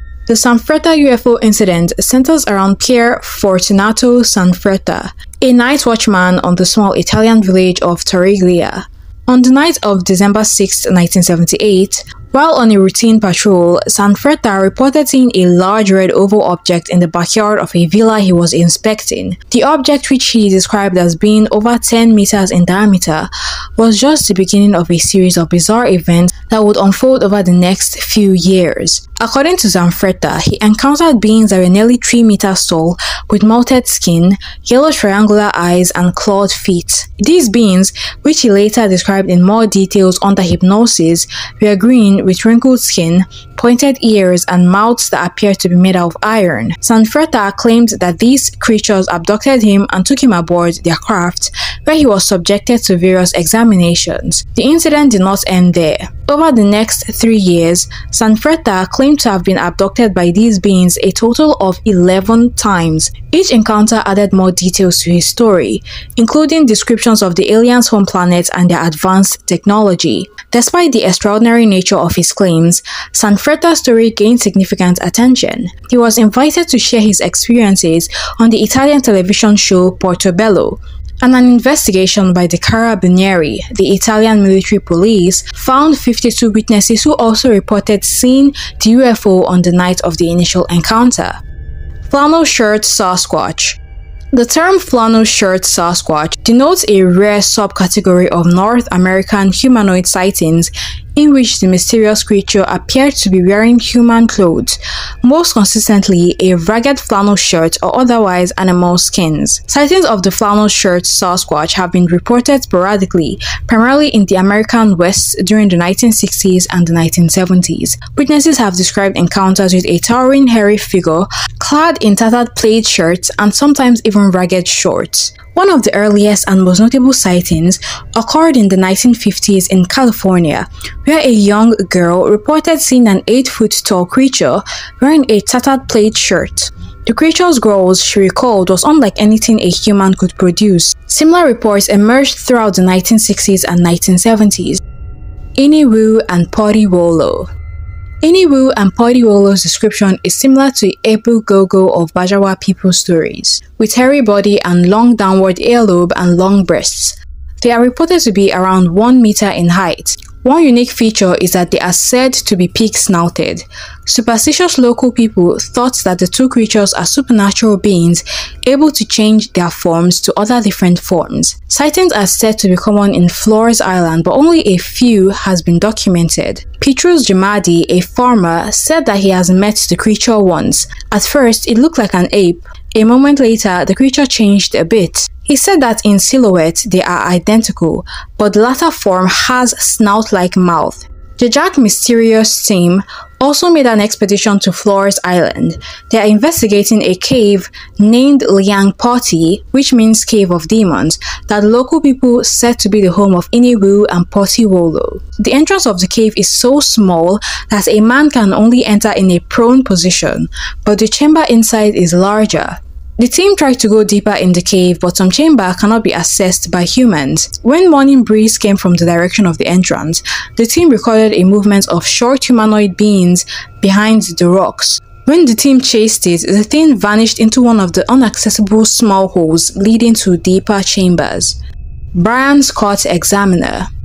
the Zanfretta UFO incident centers around Pier Fortunato Zanfretta, a night watchman on the small Italian village of Torriglia. On the night of December 6, 1978, while on a routine patrol, Zanfretta reported seeing a large red oval object in the backyard of a villa he was inspecting. The object, which he described as being over 10 meters in diameter, was just the beginning of a series of bizarre events that would unfold over the next few years. According to Zanfretta, he encountered beings that were nearly 3 meters tall with melted skin, yellow triangular eyes, and clawed feet. These beings, which he later described in more details under hypnosis, were green with wrinkled skin, pointed ears, and mouths that appeared to be made out of iron. Zanfretta claimed that these creatures abducted him and took him aboard their craft, where he was subjected to various examinations. The incident did not end there. Over the next three years, Zanfretta claimed to have been abducted by these beings a total of 11 times. Each encounter added more details to his story, including descriptions of the aliens' home planet and their advanced technology. Despite the extraordinary nature of his claims, Zanfretta's story gained significant attention. He was invited to share his experiences on the Italian television show Portobello, and an investigation by the Carabinieri, the Italian military police, found 52 witnesses who also reported seeing the UFO on the night of the initial encounter. Flannel Shirt Sasquatch. The term flannel shirt Sasquatch denotes a rare subcategory of North American humanoid sightings in which the mysterious creature appeared to be wearing human clothes, most consistently a ragged flannel shirt or otherwise animal skins. Sightings of the flannel shirt Sasquatch have been reported sporadically, primarily in the American West during the 1960s and the 1970s. Witnesses have described encounters with a towering hairy figure clad in tattered plaid shirts and sometimes even ragged shorts. One of the earliest and most notable sightings occurred in the 1950s in California, where a young girl reported seeing an 8 foot tall creature wearing a tattered plaid shirt. The creature's growls, she recalled, was unlike anything a human could produce. Similar reports emerged throughout the 1960s and 1970s. Ine Weu and Poti Wolo Ine Weu and Poti Wolo's description is similar to Ebu Gogo of Bajawa people stories, with hairy body and long downward earlobe and long breasts. They are reported to be around 1 meter in height, one unique feature is that they are said to be pig-snouted. Superstitious local people thought that the two creatures are supernatural beings able to change their forms to other different forms. Sightings are said to be common in Flores Island, but only a few has been documented. Petrus Jamadi, a farmer, said that he has met the creature once. At first, it looked like an ape. A moment later, the creature changed a bit. He said that in silhouette they are identical, but the latter form has snout-like mouth. The Jack Mysterious team also made an expedition to Flores Island. They are investigating a cave named Liang Poti, which means Cave of Demons, that local people said to be the home of Ine Weu and Poti Wolo. The entrance of the cave is so small that a man can only enter in a prone position, but the chamber inside is larger. The team tried to go deeper in the cave, but some chamber cannot be accessed by humans. When morning breeze came from the direction of the entrance, the team recorded a movement of short humanoid beings behind the rocks. When the team chased it, the thing vanished into one of the inaccessible small holes leading to deeper chambers. Brian Scott Examiner